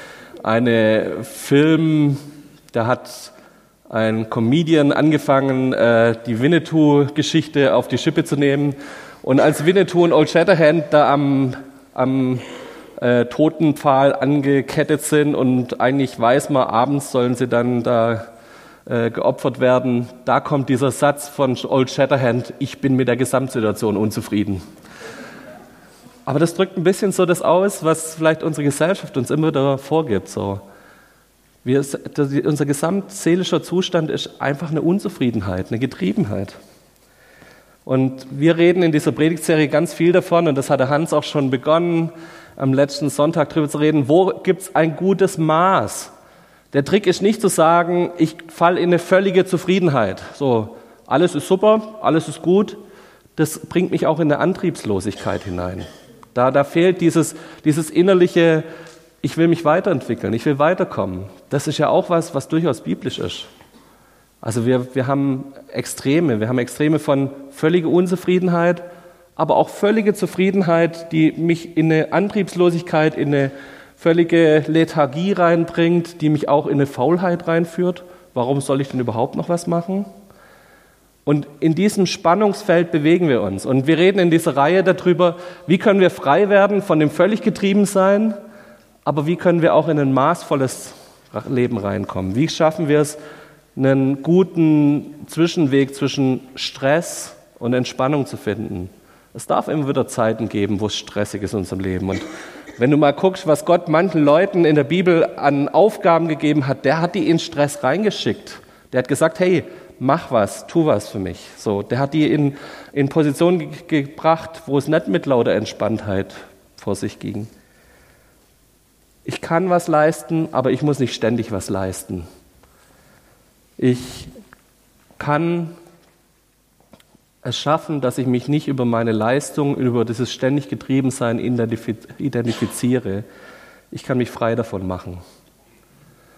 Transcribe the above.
eine Film, da hat ein Comedian angefangen, äh, die Winnetou-Geschichte auf die Schippe zu nehmen. Und als Winnetou und Old Shatterhand da am, am äh, Totenpfahl angekettet sind und eigentlich weiß man, abends sollen sie dann da äh, geopfert werden, da kommt dieser Satz von Old Shatterhand, ich bin mit der Gesamtsituation unzufrieden. Aber das drückt ein bisschen so das aus, was vielleicht unsere Gesellschaft uns immer wieder vorgibt. So. Wir, unser gesamtseelischer Zustand ist einfach eine Unzufriedenheit, eine Getriebenheit. Und wir reden in dieser Predigtserie ganz viel davon, und das hatte Hans auch schon begonnen, am letzten Sonntag darüber zu reden, wo gibt es ein gutes Maß? Der Trick ist nicht zu sagen, ich falle in eine völlige Zufriedenheit. So, alles ist super, alles ist gut. Das bringt mich auch in eine Antriebslosigkeit hinein. Da, da fehlt dieses, dieses innerliche, ich will mich weiterentwickeln, ich will weiterkommen. Das ist ja auch was, was durchaus biblisch ist. Also wir, wir haben Extreme, wir haben Extreme von völliger Unzufriedenheit, aber auch völlige Zufriedenheit, die mich in eine Antriebslosigkeit, in eine völlige Lethargie reinbringt, die mich auch in eine Faulheit reinführt. Warum soll ich denn überhaupt noch was machen? Und in diesem Spannungsfeld bewegen wir uns. Und wir reden in dieser Reihe darüber, wie können wir frei werden von dem völlig getrieben sein, aber wie können wir auch in ein maßvolles Leben reinkommen? Wie schaffen wir es, einen guten Zwischenweg zwischen Stress und Entspannung zu finden? Es darf immer wieder Zeiten geben, wo es stressig ist in unserem Leben. Und wenn du mal guckst, was Gott manchen Leuten in der Bibel an Aufgaben gegeben hat, der hat die in Stress reingeschickt. Der hat gesagt, hey, mach was, tu was für mich. So, der hat die in, in Position ge gebracht, wo es nicht mit lauter Entspanntheit vor sich ging. Ich kann was leisten, aber ich muss nicht ständig was leisten. Ich kann es schaffen, dass ich mich nicht über meine Leistung, über dieses ständig Getriebensein identifiziere. Ich kann mich frei davon machen.